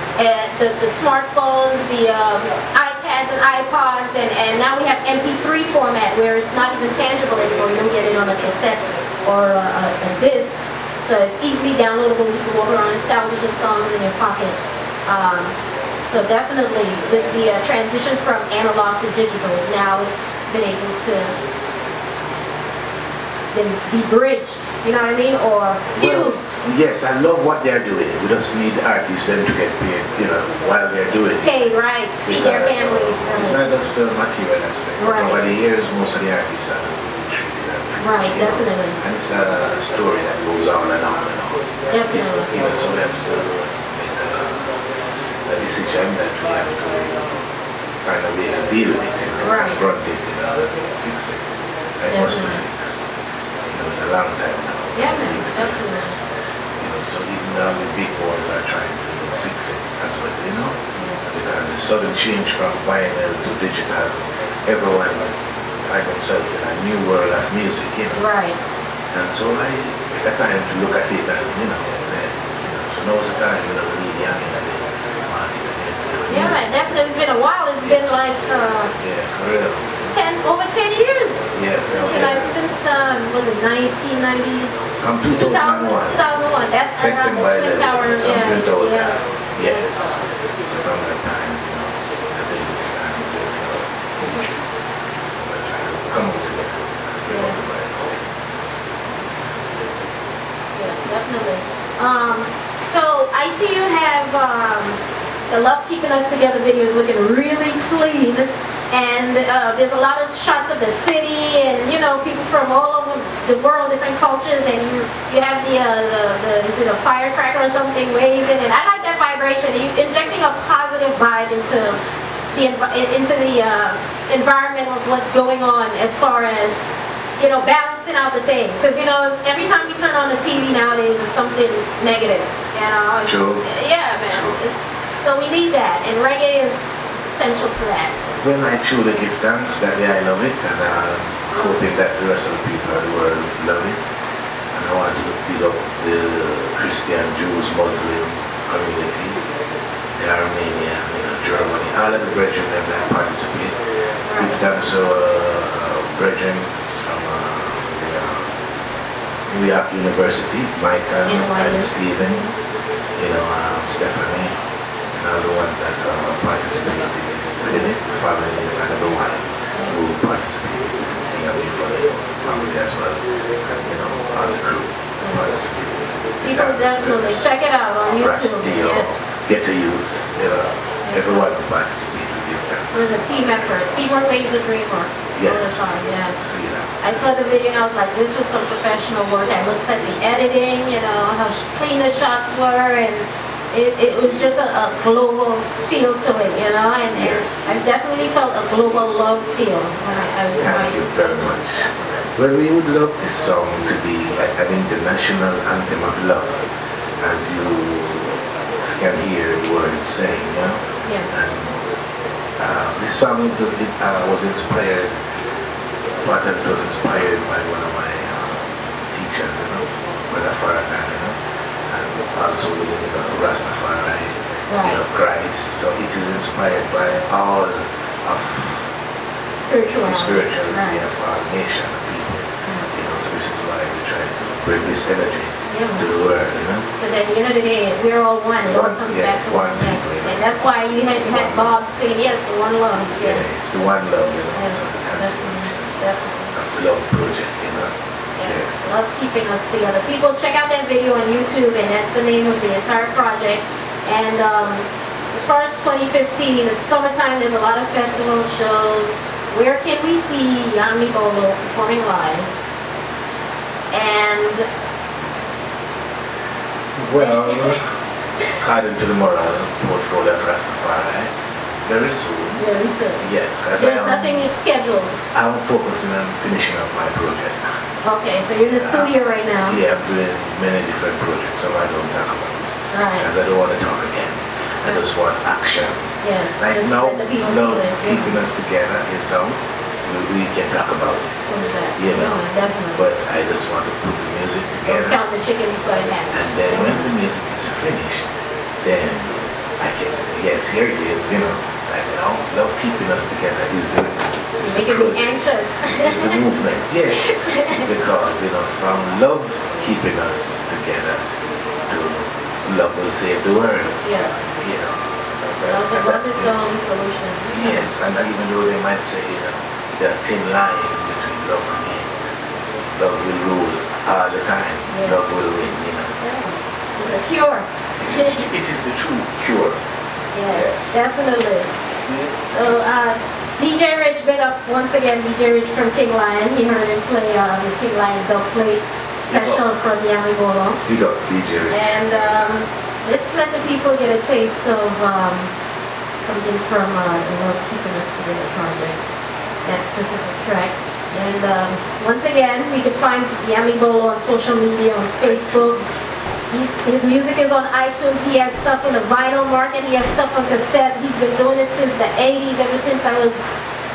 and the, the smartphones, the um, iPads and iPods, and, and now we have MP3 format where it's not even tangible anymore. You don't get it on a cassette or a, a, a disc. So it's easily downloadable. You can walk around with thousands of songs in your pocket. Um, so definitely, with the uh, transition from analog to digital, now it's been able to then be bridged, you know what I mean, or Well, fused. yes, I love what they're doing. We just need artists then to get paid, you know, while they're doing it. paid, right, feed their families. It's not just the material aspect. Right. Over the years, most of the artists are. Right, you know. definitely. And it's a story that goes on and on and on. Definitely. You know, so to make a, a decision that we have to find a way to deal with it, know, Right. confront it, you know, and fix it. It must be Definitely. fixed. You know, it's a long time now. Yeah, man, to definitely. You know, so even now the big boys are trying to fix it as well, you know? Because the sudden change from vinyl to digital, everyone find themselves in a new world of music, you know? Right. And so I a time to look at it and, you know, say, you know, so now's the time, you know, we need young in the market again. you know, Yeah, definitely. It's been a while. It's been like uh, Yeah, real. 10, over 10 years. Yeah, Since, yeah. like, since um, was it 1990? From 2000, 2001. 2001. That's around Second the Twin Tower. from Yeah. Yes. Yes. So from that time, you know, I think it's time to, you know, we're trying to come together. Yes. what I'm saying. Yes, definitely. Um, so I see you have um, the Love Keeping Us Together video is looking really clean. And uh, there's a lot of shots of the city and, you know, people from all over the world, different cultures. And you, you have the, uh, the, the, is it a firecracker or something waving. And I like that vibration. You injecting a positive vibe into the, into the uh, environment of what's going on as far as you know, balancing out the thing. Because, you know, every time you turn on the TV nowadays, it's something negative. You know? It's- True. Yeah, man. It's, so we need that. And reggae is essential for that. Well, I truly give thanks that day I love it, and I'm hoping that the rest of the people of the world love it. And I want to big up the Christian, Jews, Muslim community, the Armenian, you know, Germany, all of the brethren that participate. Give thanks to uh, brethren from uh, the, uh, New York University, Michael and Stephen, you know, um, Stephanie, all the ones that uh, participated within it, families and everyone who participated, you know, for the family as well, and you know, all the crew participated. People definitely uh, check it out on YouTube. Rastio, Yes. Get to Use, you know, everyone who participated It was a team effort. Teamwork makes the dream work. The Yes. time, yeah. See that. I saw the video and I was like, this was some professional work. I looked at the editing, you know, how clean the shots were, and it, it was just a, a global feel to it, you know, and, and Yes. I definitely felt a global love feel when I, I I- Thank you very much. Well, we would love this song to be a- an international anthem of love, as you can hear the words saying, you know. Yeah. And uh, this song it, uh, was inspired, part of it was inspired by one of my uh, teachers, you know, Brother Farrakhan, you know, and you know, Rastafari, you know, Christ. So it is inspired by all of Spirituality. the spirituality Right. of our nation, of people. You know, so this is why we try to bring this energy Yeah. to the world, you know. Because at the end of the day, we're all one. It all comes yeah, back to one one. Yes. people, yeah. And that's why you had, you had Bob saying, yes, for one love. Yeah, it's the one love, you know, Yes, so the definitely. Definitely. of the love project, you know. Love keeping us together. People, check out that video on YouTube, and that's the name of the entire project. And um, as far as 2015, it's summertime. There's a lot of festival shows. Where can we see Yami Bolo performing live? And Well, according to the moral portfolio of Rastafari, very soon, very soon. yes, because I am, nothing is scheduled. I'm focusing on finishing up my project. Okay, so you're in the studio right now. Yeah, I'm doing many different projects, so I don't talk about it. Right. Because I don't want to talk again. I just want action. Yes. Right just now, let the people love feel it. Yeah. keeping us together is out. We, we can talk about it. That? You know, Yeah, definitely. But I just want to put the music Don't together. count the chicken before it happens. And then when the music is finished, then I can say, yes, here it is, you know. Like, you know, love keeping us together is the, is the Making me project, anxious. is the movement, yes. Because, you know, from love keeping us together to love will save the world, Yeah. you know. Love, And love that's is the only solution. Yes, and even though they might say, you know, the thin line between love and hate, love will rule all the time. Yeah. Love will win, you know. Yeah. It's a cure. It is the true cure. Yes, definitely. So, uh, DJ Rich, big up once again, DJ Rich from King Lion. He heard him play uh, the King Lion dub plate special from Yami Bolo. Big up DJ Rich. And um, let's let the people get a taste of um, something from uh, the Love Keeping Us Together project, that specific track. And um, once again, we can find Yami Bolo on social media, on Facebook. He's, his music is on iTunes. He has stuff in the vinyl market. He has stuff on cassette. He's been doing it since the 80s, ever since I was